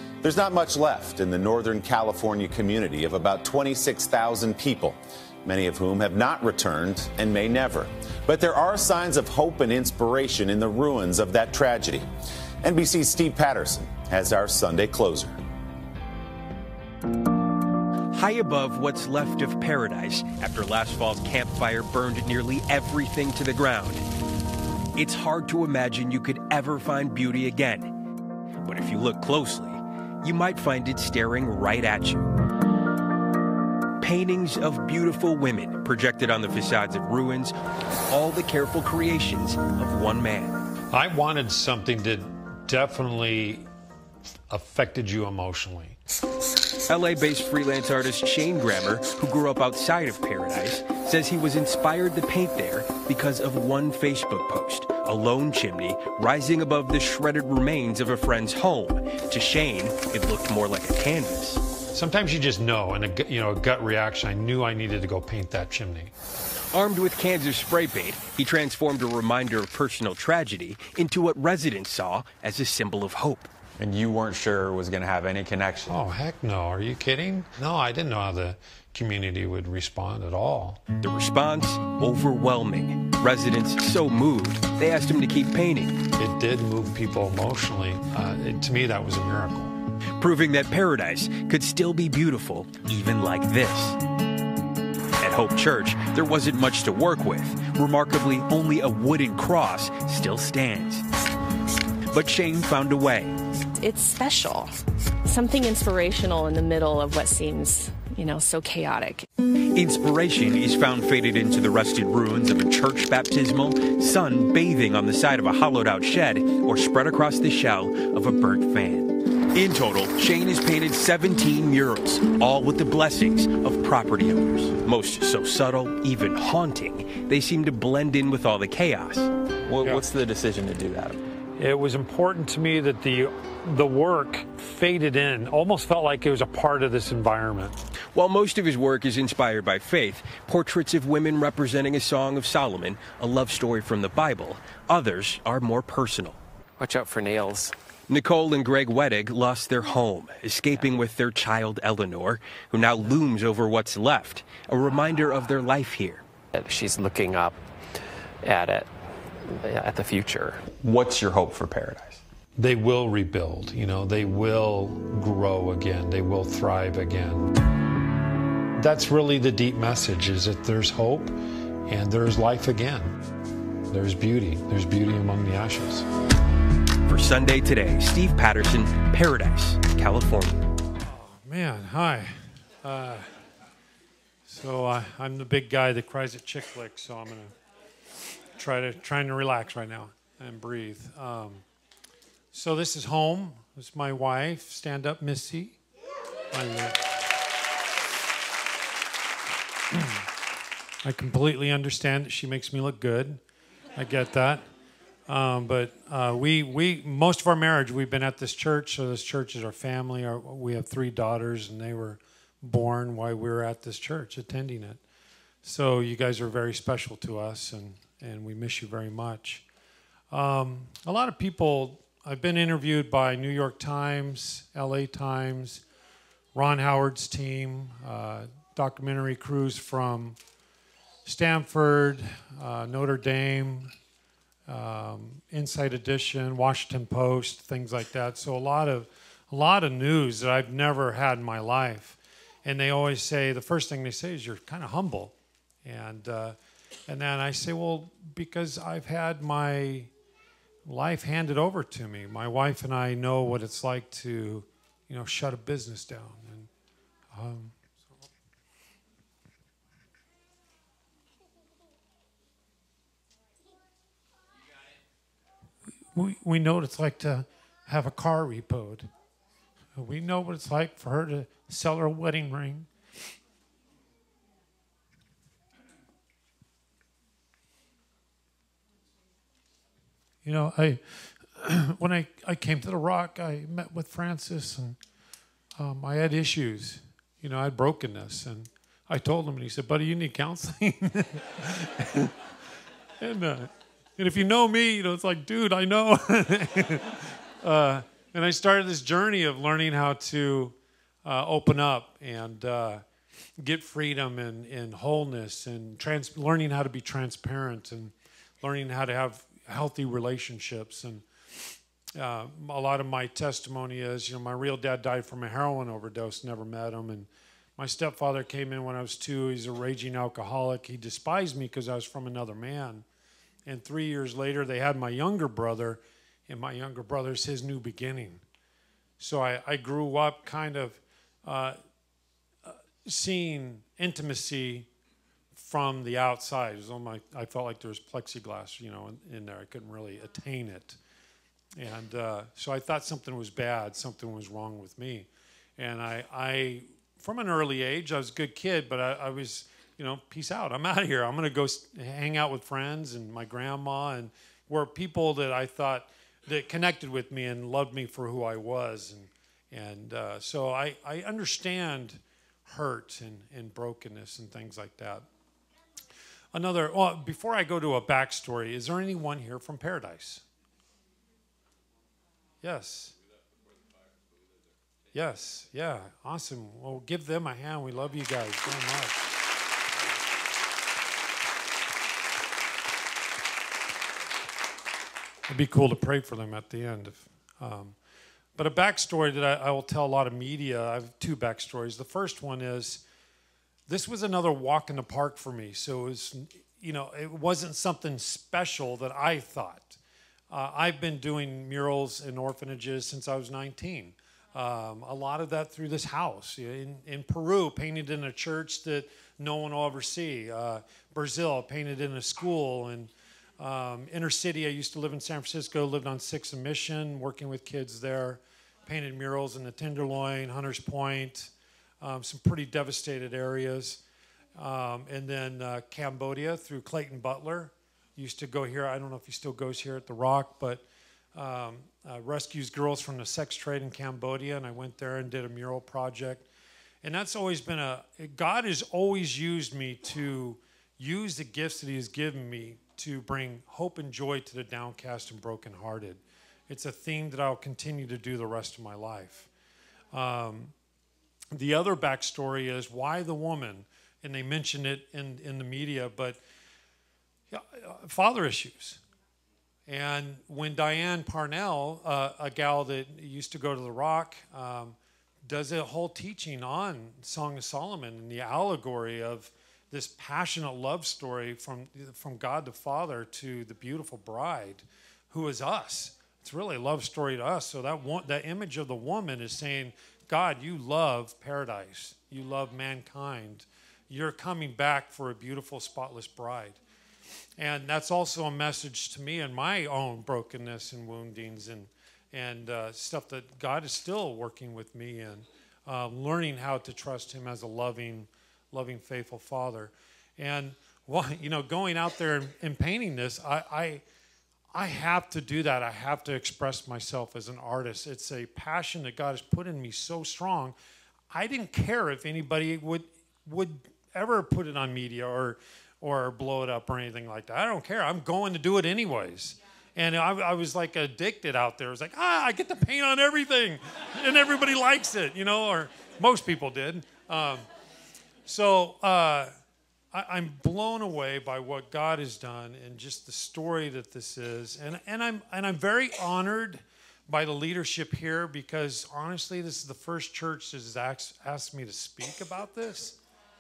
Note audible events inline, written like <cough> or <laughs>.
There's not much left in the Northern California community of about 26,000 people, many of whom have not returned and may never. But there are signs of hope and inspiration in the ruins of that tragedy. NBC's Steve Patterson has our Sunday closer. High above what's left of paradise after last fall's Camp Fire burned nearly everything to the ground. It's hard to imagine you could ever find beauty again. But if you look closely, you might find it staring right at you. Paintings of beautiful women projected on the facades of ruins, all the careful creations of one man. I wanted something that definitely affected you emotionally. LA based freelance artist Shane Grammer, who grew up outside of Paradise, says he was inspired to paint there because of one Facebook post a lone chimney rising above the shredded remains of a friend's home. To Shane, it looked more like a canvas. Sometimes you just know, and a, you know, a gut reaction. I knew I needed to go paint that chimney. Armed with cans of spray paint, he transformed a reminder of personal tragedy into what residents saw as a symbol of hope and you weren't sure it was going to have any connection. Oh, heck no. Are you kidding? No, I didn't know how the community would respond at all. The response overwhelming. Residents so moved, they asked him to keep painting. It did move people emotionally. Uh, it, to me, that was a miracle. Proving that paradise could still be beautiful, even like this. At Hope Church, there wasn't much to work with. Remarkably, only a wooden cross still stands. But Shane found a way it's special. Something inspirational in the middle of what seems, you know, so chaotic. Inspiration is found faded into the rusted ruins of a church baptismal, sun bathing on the side of a hollowed out shed, or spread across the shell of a burnt fan. In total, Shane has painted 17 murals, all with the blessings of property owners. Most so subtle, even haunting, they seem to blend in with all the chaos. What's the decision to do that? It was important to me that the the work faded in, almost felt like it was a part of this environment. While most of his work is inspired by faith, portraits of women representing a Song of Solomon, a love story from the Bible, others are more personal. Watch out for nails. Nicole and Greg Wettig lost their home, escaping with their child Eleanor, who now looms over what's left, a reminder of their life here. She's looking up at it, at the future. What's your hope for paradise? they will rebuild, you know, they will grow again, they will thrive again. That's really the deep message is that there's hope and there's life again. There's beauty. There's beauty among the ashes. For Sunday Today, Steve Patterson, Paradise, California. Oh, man, hi. Uh, so uh, I'm the big guy that cries at chick flicks, so I'm going to try to trying to relax right now and breathe. Um, so this is home. This is my wife. Stand up, Missy. <clears throat> I completely understand that she makes me look good. I get that. Um, but uh, we, we, most of our marriage, we've been at this church. So this church is our family. Our, we have three daughters, and they were born while we were at this church, attending it. So you guys are very special to us, and, and we miss you very much. Um, a lot of people I've been interviewed by New York Times, LA Times, Ron Howard's team, uh, documentary crews from Stanford, uh, Notre Dame, um, Inside Edition, Washington Post, things like that. So a lot of a lot of news that I've never had in my life, and they always say the first thing they say is you're kind of humble, and uh, and then I say, well, because I've had my life handed over to me. My wife and I know what it's like to, you know, shut a business down. And um, we, we know what it's like to have a car repoed. We know what it's like for her to sell her wedding ring. You know, I <clears throat> when I, I came to the Rock, I met with Francis, and um, I had issues. You know, I had brokenness, and I told him, and he said, "Buddy, you need counseling." <laughs> and uh, and if you know me, you know it's like, dude, I know. <laughs> uh, and I started this journey of learning how to uh, open up and uh, get freedom and, and wholeness and trans- learning how to be transparent and learning how to have healthy relationships and uh, a lot of my testimony is, you know, my real dad died from a heroin overdose, never met him. And my stepfather came in when I was two. He's a raging alcoholic. He despised me because I was from another man. And three years later, they had my younger brother, and my younger brother's his new beginning. So I, I grew up kind of uh, seeing intimacy from the outside. It was on my, I felt like there was plexiglass, you know, in, in there. I couldn't really attain it. And uh, so I thought something was bad, something was wrong with me. And I, I from an early age, I was a good kid, but I, I was, you know, peace out. I'm out of here. I'm going to go hang out with friends and my grandma and were people that I thought that connected with me and loved me for who I was. And, and uh, so I, I understand hurt and, and brokenness and things like that. Another, well, before I go to a backstory, is there anyone here from Paradise? Yes. Yes, yeah, awesome. Well, give them a hand. We love you guys very much. It'd be cool to pray for them at the end. If, um, but a backstory that I, I, will tell a lot of media. I have two backstories. The first one is this was another walk in the park for me. So it was, you know, it wasn't something special that I thought. Uh, I've been doing murals in orphanages since I was 19. Um, a lot of that through this house. In, in, Peru, painted in a church that no one will ever see. Uh, Brazil, painted in a school. And um, inner city, I used to live in San Francisco, lived on Sixth and Mission, working with kids there. Painted murals in the Tenderloin, Hunters Point, um, some pretty devastated areas. Um, and then uh, Cambodia through Clayton Butler used to go here. I don't know if he still goes here at the Rock, but um, uh, rescues girls from the sex trade in Cambodia, and I went there and did a mural project. And that's always been a God has always used me to use the gifts that He has given me to bring hope and joy to the downcast and brokenhearted. It's a theme that I'll continue to do the rest of my life. Um, the other backstory is why the woman, and they mention it in, in the media, but yeah, uh, father issues. And when Diane Parnell, uh, a gal that used to go to the Rock, um, does a whole teaching on Song of Solomon and the allegory of this passionate love story from from God the Father to the beautiful bride, who is us. It's really a love story to us. So that one, that image of the woman is saying, God, you love paradise. You love mankind. You're coming back for a beautiful, spotless bride. And that's also a message to me and my own brokenness and woundings and, and uh, stuff that God is still working with me in, uh, learning how to trust Him as a loving, loving, faithful Father. And, well, you know, going out there and, and painting this, I, I, I have to do that. I have to express myself as an artist. It's a passion that God has put in me so strong. I didn't care if anybody would would ever put it on media or or blow it up or anything like that. I don't care. I'm going to do it anyways. And I, I, was like addicted out there. I was like, ah, I get to paint on everything, and everybody likes it, you know, or most people did. Um, so uh, I, am blown away by what God has done and just the story that this is, and and I'm and I'm very honored by the leadership here because honestly, this is the first church that has asked, asked me to speak about this